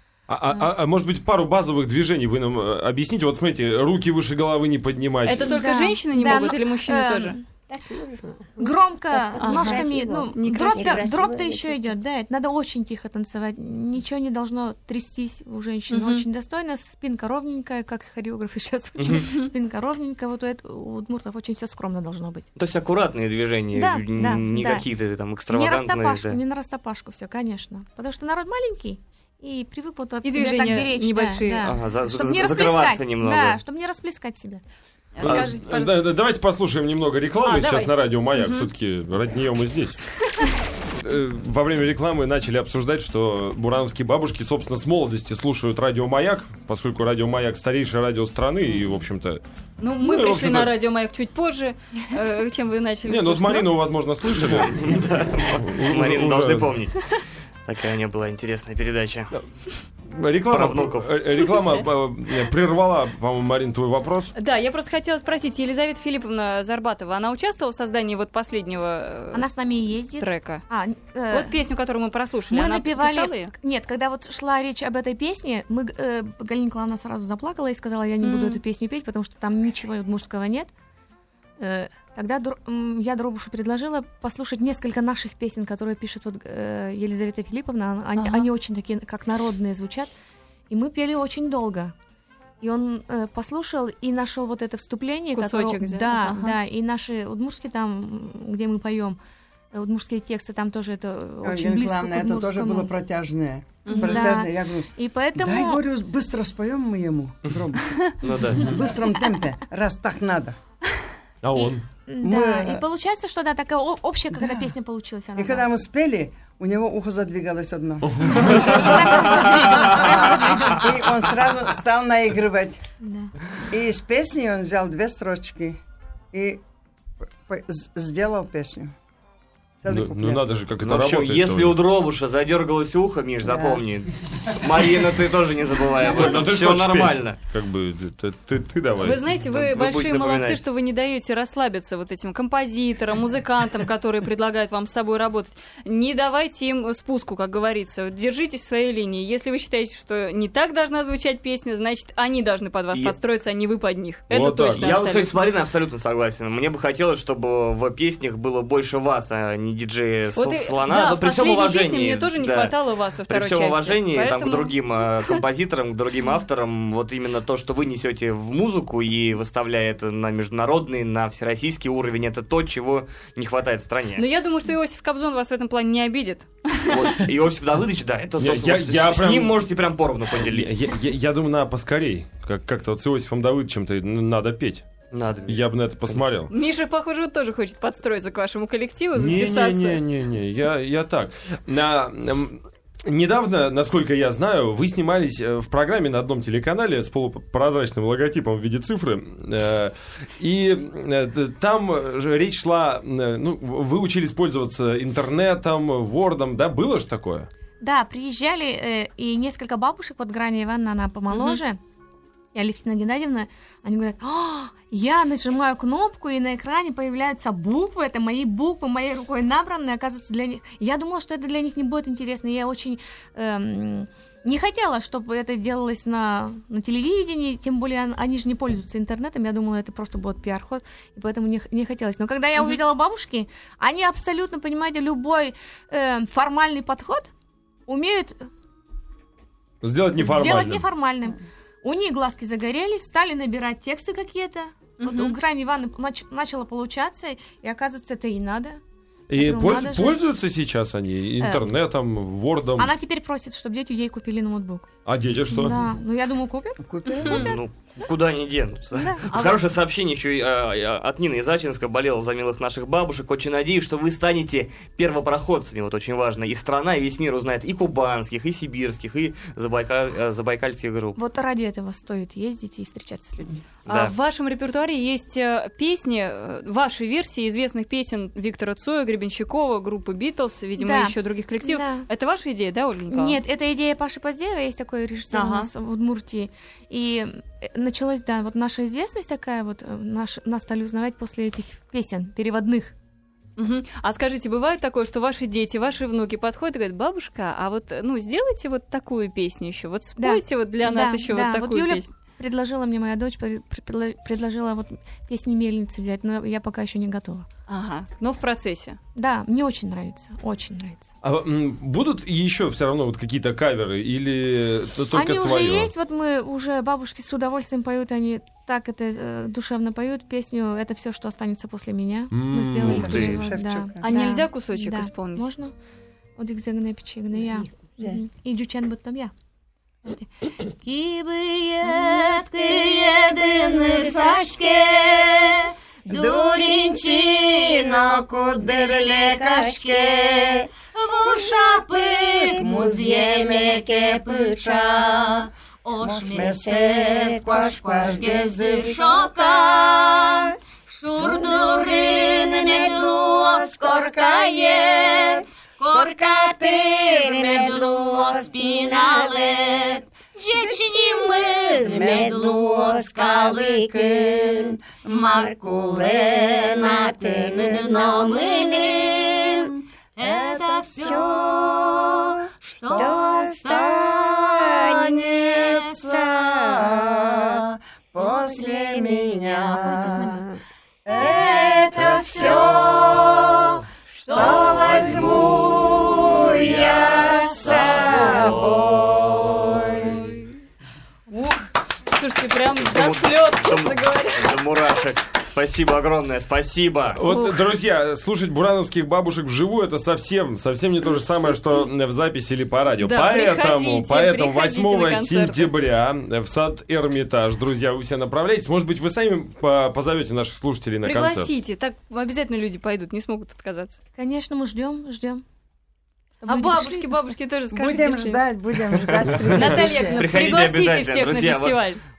А, а- а- а может быть, пару базовых движений вы нам э, объясните? Вот смотрите, руки выше головы не поднимайте. Это только Да. женщины не Да, могут но, или мужчины эм, тоже? Так нужно. громко Ага. ножками, ну, Некрасиво. дробь-то, Некрасиво дробь-то это. еще идет, да, это надо очень тихо танцевать, ничего не должно трястись у женщин, Мгм. очень достойно, спинка ровненькая, как хореографы сейчас учат, спинка ровненькая, вот у, эт- у удмуртов очень все скромно должно быть. То есть аккуратные движения, Да, н- да, не да. какие-то там не экстравагантные. растопашку, да. не на растопашку все, конечно, потому что народ маленький и привык вот от И себя так движения беречь, да, небольшие. да, Ага, А, за- чтобы за- не закрываться расплескать, немного. да, чтобы не расплескать себя. Скажите, А, пожалуйста. да, да, Давайте послушаем немного рекламы А, сейчас давай. на радио Маяк. Все-таки ради нее мы здесь. Э, Во время рекламы начали обсуждать, что бурановские бабушки, собственно, с молодости слушают радио Маяк, поскольку радио Маяк старейшее радио страны, и, в общем-то... Ну, мы Ну, и, в пришли на общем-то- радио Маяк чуть позже, э, чем вы начали. Не, ну вот слушать. Марину, возможно, слышали. Уже- Марина, уже- должны помнить. Такая у нее была интересная передача. Ну, Реклама, Про внуков. э, реклама э, прервала, по-моему, Марин, твой вопрос. Да, я просто хотела спросить, Елизавета Филипповна Зарбатова, она участвовала в создании вот последнего э, Она с нами и ездит. трека? А, э, Вот песню, которую мы прослушали, мы она писала напевали... её? Нет, когда вот шла речь об этой песне, мы, э, Галина Николаевна сразу заплакала и сказала, я не буду М. эту песню петь, потому что там ничего мужского нет. Э, тогда Др- м, я Дробушу предложила послушать несколько наших песен, которые пишет вот, э, Елизавета Филипповна. Он- Они, Ага. они очень такие, как народные звучат. И мы пели очень долго. И он э, послушал и нашел вот это вступление, которое- Кусочек взял, да, ага. да, и наши удмуртские там, м, где мы поем, удмуртские Э, тексты там тоже это э, очень Галина близко к Николаевна, это тоже удмуртскому. было протяжное. Мгм. Да. Протяжное, я говорю, И поэтому дай, говорю, быстро споем мы ему, Дрому, Ну да. в быстром темпе, раз так надо. А он? Да, Мы- и получается, что да, такая о- общая какая-то Да. песня получилась. Она, И когда мы спели, у него ухо задвигалось одно. И он сразу стал наигрывать. да. И из песни он взял две строчки и п- з- сделал песню. Целый Ну, ну куплет. надо же, как это Ну, в общем, работает. если тоже. у Дробуша задергалось ухо, Миш, Да. запомни. Марина, ты тоже не забывай об Ну, этом. ты ж Все хочешь нормально. петь. Как бы, ты, ты- ты давай. Вы знаете, вы, Вы большие будете молодцы, напоминать. что вы не даете расслабиться вот этим композиторам, музыкантам, которые предлагают вам с собой работать. Не давайте им спуску, как говорится. Вот Держитесь в своей линии. Если вы считаете, что не так должна звучать песня, значит, они должны под вас И- подстроиться, а не вы под них. Вот Это так. точно. Я вот, абсолютно. кстати, с Мариной абсолютно согласен. Мне бы хотелось, чтобы в песнях было больше вас, а не диджея Вот и- со- слона. да, но в при всем последней уважении. песне мне тоже не да. хватало вас во При второй всем части. уважении там, Поэтому- к другим э, композиторам, к другим авторам, вот именно то, что вы несете в музыку и выставляя это на международный, на всероссийский уровень, это то, чего не хватает стране. Но Ну, я думаю, что Иосиф Кобзон вас в этом плане не обидит. Вот. Иосиф Давыдович, да, это Я- то, что я- вот я с прям- ним можете прям поровну Я, поделить. я- я- я думаю, надо поскорей. Как- Как-то вот с Иосифом Давыдовичем-то н- надо петь. Надо. Я бы на это посмотрел. Миша, похоже, вот тоже хочет подстроиться к вашему коллективу, затесаться. Не-не-не, я, я так. На, м, недавно, насколько я знаю, вы снимались э, в программе на одном телеканале с полупрозрачным логотипом в виде цифры. э, И э, т- там же речь шла, э, ну, в- вы учились пользоваться интернетом, Word, да, было же такое? Да, приезжали э, и несколько бабушек, вот Грани Ивановна, она помоложе, и Алевтина Геннадьевна, они говорят, «А, я нажимаю кнопку, и на экране появляются буквы, это мои буквы, моей рукой набранные, оказывается, для них... Я думала, что это для них не будет интересно, я очень... эм, не хотела, чтобы это делалось на, на телевидении, тем более он- они же не пользуются интернетом, я думала, это просто будет пиар-ход, и поэтому не, х- не хотелось. Но когда я Мгм. увидела бабушки, они абсолютно, понимаете, любой эм, формальный подход умеют Сделать неформально. сделать неформальным. У них глазки загорелись, стали набирать тексты какие-то. Вот Мгм. у Грани Ивановны нач- начало получаться, и оказывается, это и надо. И Ну, польз- надо же. Э. пользуются сейчас они интернетом, Word. Она теперь просит, чтобы дети ей купили ноутбук. А дети что? Да, ну я думаю, купят. Купил. Ну, куда они денутся? Да. Вот А вот- Хорошее сообщение еще и, а, и, а, от Нины из Ачинска. Болела за милых наших бабушек. Очень надеюсь, что вы станете первопроходцами. Вот очень важно. И страна, и весь мир узнает и кубанских, и сибирских, и забайка- э, забайкальских групп. Вот ради этого стоит ездить и встречаться с людьми. А Да. в вашем репертуаре есть э, песни, э, ваши версии известных песен Виктора Цоя, Гребенщикова, группы Битлз, видимо, Да. еще других коллективов. Да. Это ваша идея, да, Ольга Николаевна? Нет, это идея Паши Поздеева, есть такой режиссер Ага. у нас в Удмуртии. И э, началась, да, вот наша известность такая, вот э, наш, нас стали узнавать после этих песен переводных. Мгм. А скажите, бывает такое, что ваши дети, ваши внуки подходят и говорят, бабушка, а вот, ну, сделайте вот такую песню еще, вот спойте вот для Да, нас еще да. вот Вот такую Юля песню. Предложила мне моя дочь, пре- предла- предложила вот песни мельницы взять, но я пока еще не готова. Ага, но в процессе. Да, мне очень нравится, очень нравится. А, м, будут еще все равно вот какие-то каверы или т- только они свое? уже есть, вот мы уже бабушки с удовольствием поют, они так это э, душевно поют песню. Это все, что останется после меня. Мы М, сделали ух такой ты. перевод, да. Шевчука. А Да. нельзя кусочек Да. исполнить? Можно? Вот их загнепичи, гная. Да. Мгм. И джучен будто я. Кибыетки едини сашке, Дурінчино кудирле кашке, Вуша пик музємеке пича, Ош месет кваш кваш гези шока, Шурдурин медлу оскоркає, Коркатир медлу спіналет, Дечні ми з медлу оскаликин, Маркулена ти номиним, Это все, что останется после меня. Это все, что возьму я с собой. Ух, слушайте, прям до слез, честно говоря. Это мурашек. Спасибо огромное, спасибо. Вот, друзья, слушать бурановских бабушек вживую это совсем, совсем не то же самое, что в записи или по радио. Да, поэтому, приходите, поэтому приходите 8 на концерты. сентября в сад Эрмитаж, друзья, вы все направляетесь. Может быть, вы сами по- позовете наших слушателей на концерт. Пригласите, так обязательно люди пойдут, не смогут отказаться. Конечно, мы ждем, ждем. А бабушки, бабушки тоже скажите. Будем что-нибудь. ждать, будем ждать. Наталья, Яковлевна, Приходите пригласите обязательно, всех на друзья, вот. фестиваль.